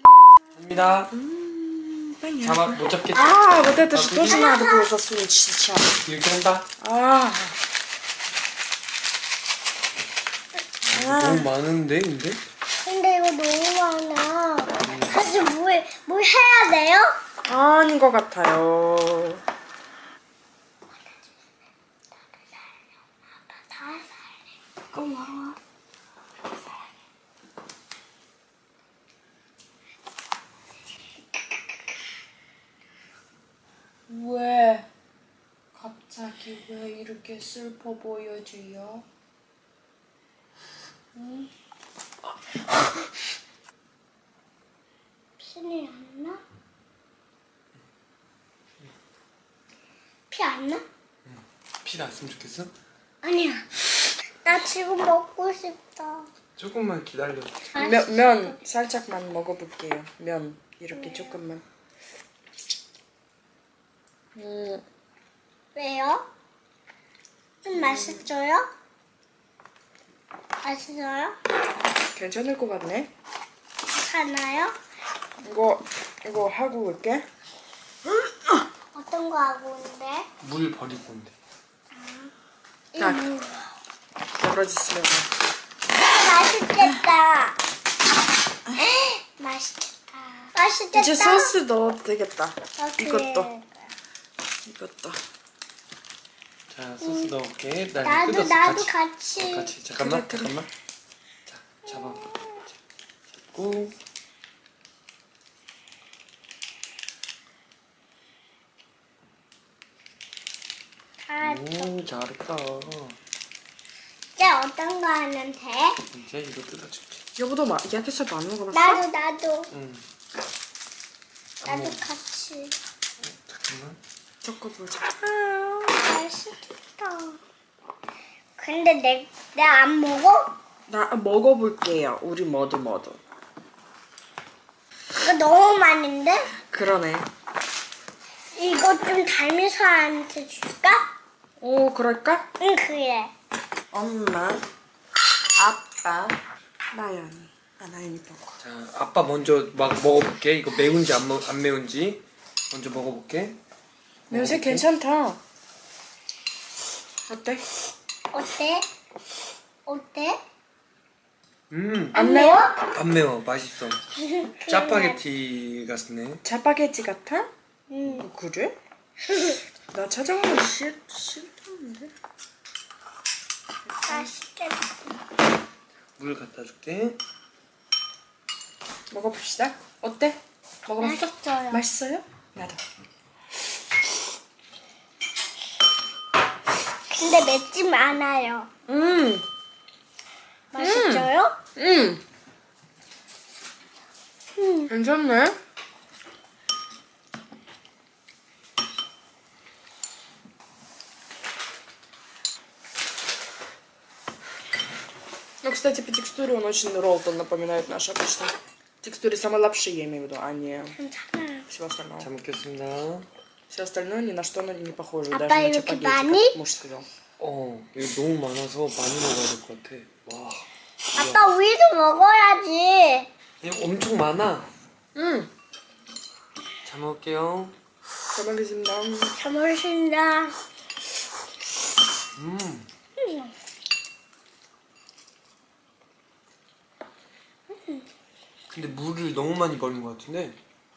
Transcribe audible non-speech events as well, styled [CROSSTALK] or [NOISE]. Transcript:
갑니다. 음, 자막 음. 못 잡겠지? 아, вот это что же надо 이렇게 한다. 아. 아, 아. 너무 많은데, 근데? 근데 이거 너무 많아. 사실 뭘, 뭘 해야 돼요? 아닌 것 같아요. 고마워. 왜? 갑자기 왜 이렇게 슬퍼 보여줘요? 피는 안 나? 피 안 나? 피 났으면 좋겠어? 아니야. 나 지금 먹고 싶다. 조금만 기다려. 면, 면 살짝만 먹어볼게요. 면 이렇게 조금만. 음, 왜요? 좀 맛있어요? 맛있어요? 괜찮을 것 같네. 하나요? 이거 이거 하고 올게. 어떤 거 하고 있는데? 물 버리고 온대. 딱. 음, 떨어지시면. 맛있겠다. [GASPS] 맛있겠다. 맛있겠다. 이제 소스 넣어도 되겠다. 아, 그래. 이것도 이것도. 자, 소스 넣을게. 나 이거 나도 뜯었어, 나도 같이. 같이. 같이. 잠깐만, 그래, 그래. 잠깐만. 자, 잡아. 자, 잡고. 아, 오, 잘했다. 어떤 거 하면 돼? 이제 이거 뜯어줄게. 여보도 마, 야키소바 안 먹어봤어? 나도 나도 응. 나도 같이. 잠깐만. 아, 맛있겠다. 근데 내내안 먹어? 나 먹어볼게요. 우리 모두 모두. 이거 너무 많은데? 그러네. 이거 좀 달미사한테 줄까? 오 그럴까? 응 그래. 엄마, 아빠, 나연이. 아, 나연이 먹어. 자, 아빠 먼저 막 먹어볼게. 이거 매운지 안, 매- 안 매운지 먼저 먹어볼게. 음, 냄새 괜찮다. 어때? 어때? 어때? 음, 안 매워? 안 매워. 맛있어. [LAUGHS] 짜파게티 같네. 짜파게티 같아? 응. 그래? 나 찾아보면 싫, 싫다는데? 맛있겠다. 물 갖다 줄게. 먹어봅시다. 어때? 먹어봤어? 맛있어요. 맛있어요? 나도. 근데 맵지 않아요. 음, 맛있어요? 음. 음. 괜찮네. Но, кстати, по текстуре он очень Ролтон напоминает наш обычный. Текстуре самой лапши, я имею в виду, а не всего остального. Все остальное ни на что оно не похоже, даже на чапагетти, как муж сказал. 어, 이거 너무 많아서 많이 먹어야 될 воду коты. А то 우리도 먹어야지. 이거 엄청 많아. 응. 잘 먹을게요. 잘 먹겠습니다. 잘 먹겠습니다. 근데 물을 너무 많이 버린 것 같은데